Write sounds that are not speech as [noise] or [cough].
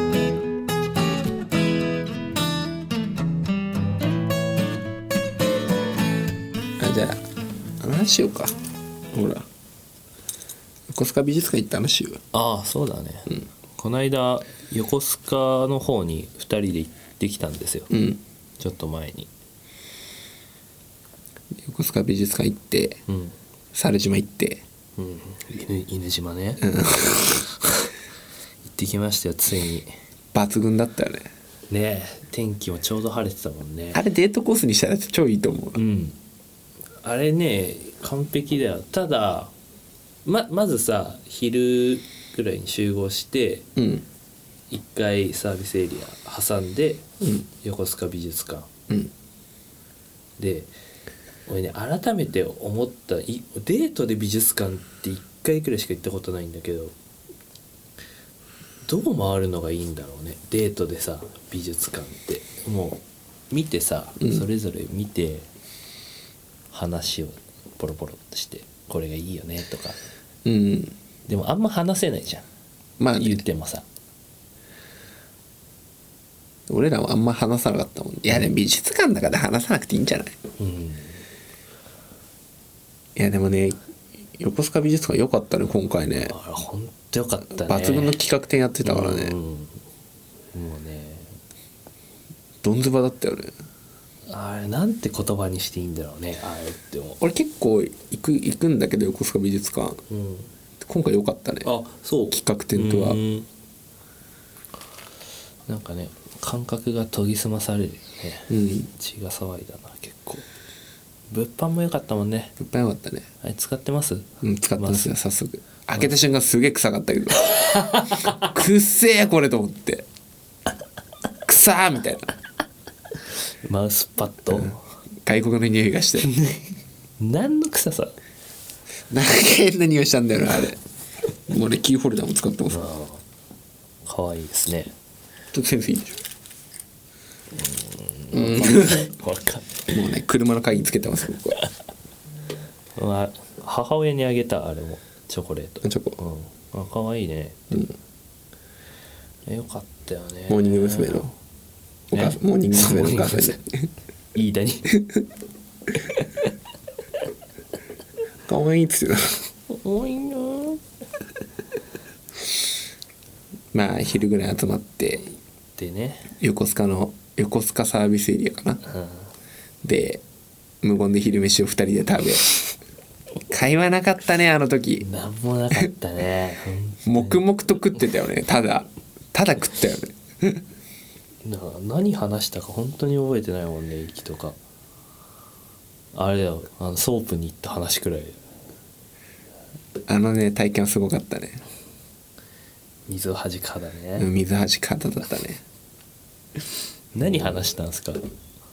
あ、じゃあ、あの話しようか。ほら。横須賀美術館行った話しよう。ああそうだね、この間横須賀の方に2人で行ってきたんですよ、うん。ちょっと前に横須賀美術館行って、うん、猿島行って。うん、犬犬島ね、行ってきましたよついに [laughs] 抜群だったよね。ねえ天気もちょうど晴れてたもんねあれデートコースにしたら超いいと思うう。んあれね完璧だよただままずさ昼ぐらいに集合してうん。一回サービスエリア挟んでうん。横須賀美術館うん。で俺ね改めて思ったいデートで美術館って1回くらいしか行ったことないんだけどどう回るのがいいんだろうねデートでさ美術館ってもう見てさ、うんそれぞれ見て話をポロポロっとしてこれがいいよねとかうん。でもあんま話せないじゃんまあ、言ってもさ俺らはあんま話さなかったもん。いや、でも美術館だから話さなくていいんじゃないいうんや、でもね、横須賀美術館良かったね、今回ねあ。らほんとよかったね抜群の企画展やってたからね、うんもうねどんずばだったよね。あれなんて言葉にしていいんだろうねあれって思俺結構行く行くんだけど、横須賀美術館。う、うん、今回良かったね。あそう企画展とはうんなんかね感覚が研ぎ澄まされるよね、うん。血が騒いだな結構物販も良かったもんねいっぱい良かったね。あれ使ってますうん、使ってますよ、早速。開けた瞬間すげえ臭かったけ [laughs] ど。くっせえ、これと思って。臭ーみたいな。マウスパッド、外国の匂いがして。何の臭さなんか変な匂いしたんだよなあれもうねキーホルダーも使ってますちょ可愛いですねっとセンスいいでし [laughs] わかんょもうね車の鍵につけてます僕はない、まあ、母親にあげたあれもチョコレートチョコうん、あ可愛いね、よかったよねモーニング娘。のお母さんねモーニング娘。のお母さんそにういいだに「かわいい」っつってた多いなーまあ昼ぐらい集まってでね、横須賀の横須賀サービスエリアかなうん、で無言で昼飯を2人で食 [laughs] べ会話なかったねあの時なんもなかったね [laughs] 黙々と食ってたよねただただ食ったよねな何話したか本当に覚えてないもんね息とかあれだよあのソープに行った話くらいあのね体験はすごかったね水をはじかだね、うん水橋方だったね何話したんすか